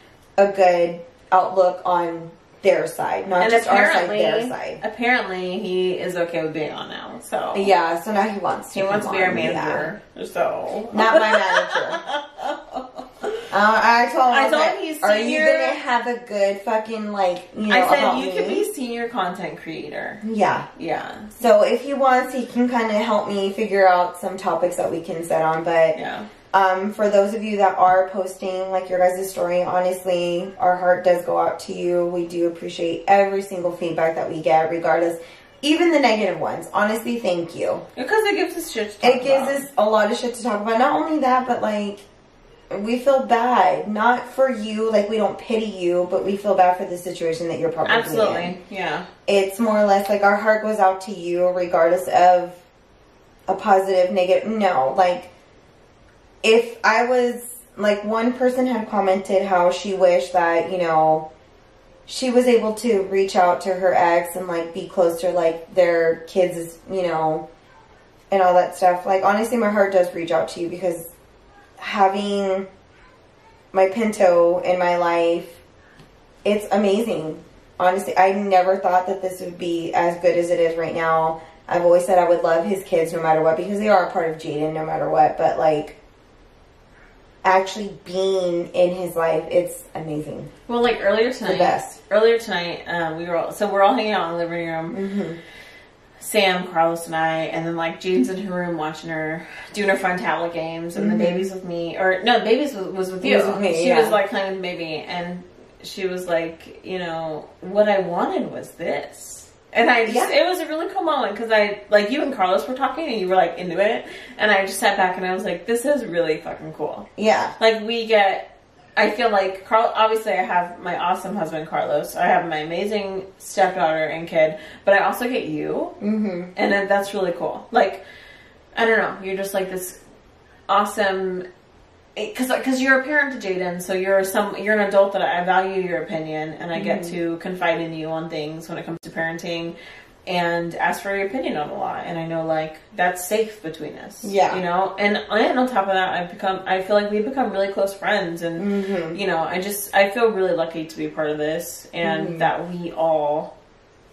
a good outlook on their side, not and just our side, apparently, their side. apparently, he is okay with being on now. So Yeah, so now he wants to. he wants to come be our on, yeah. manager. So Not my manager. Uh, I told him, I I was told like, him he's are you senior." gonna have a good fucking like? You know, I said about you me?" could be senior content creator. Yeah. Yeah, So if he wants, he can kind of help me figure out some topics that we can set on. But yeah. um, for those of you that are posting like your guys' story, honestly, our heart does go out to you. We do appreciate every single feedback that we get, regardless, even the negative ones. Honestly, thank you. Because it gives us shit. To talk It gives about. us a lot of shit to talk about. Not only that, but like we feel bad not for you, like we don't pity you, but we feel bad for the situation that you're probably in. absolutely. Yeah, It's more or less like our heart goes out to you, regardless of a positive, negative. No, like if I was like one person had commented how she wished that you know she was able to reach out to her ex and like be close to like their kids is you know and all that stuff like honestly my heart does reach out to you because having my pinto in my life it's amazing honestly i never thought that this would be as good as it is right now i've always said i would love his kids no matter what because they are a part of jaden no matter what but like actually being in his life it's amazing Well, like earlier the tonight, best earlier tonight, um, we were all, so we're all hanging out in the living room. Mm-hmm. Sam, Carlos, and I, and then like Jane's in her room watching her doing her fun tablet games, and the baby's with me, or no, the baby's was, was with you. Mm-hmm. Was with me, she yeah. was like playing with the baby, and she was like, you know, what I wanted was this. And I just, Yeah. it was a really cool moment because I, like, you and Carlos were talking and you were like into it, and I just sat back and I was like, this is really fucking cool yeah like we get i feel like carl obviously i have my awesome husband carlos i have my amazing stepdaughter and kid but i also get you hmm and then that's really cool like i don't know you're just like this awesome eh, because because you're a parent to jaden so you're some you're an adult that i value your opinion and i get to confide in you on things when it comes to parenting and ask for your opinion on a lot and i know like that's safe between us Yeah. you know and and on top of that i've become i feel like we've become really close friends and Mhm. you know i just i feel really lucky to be a part of this and that we all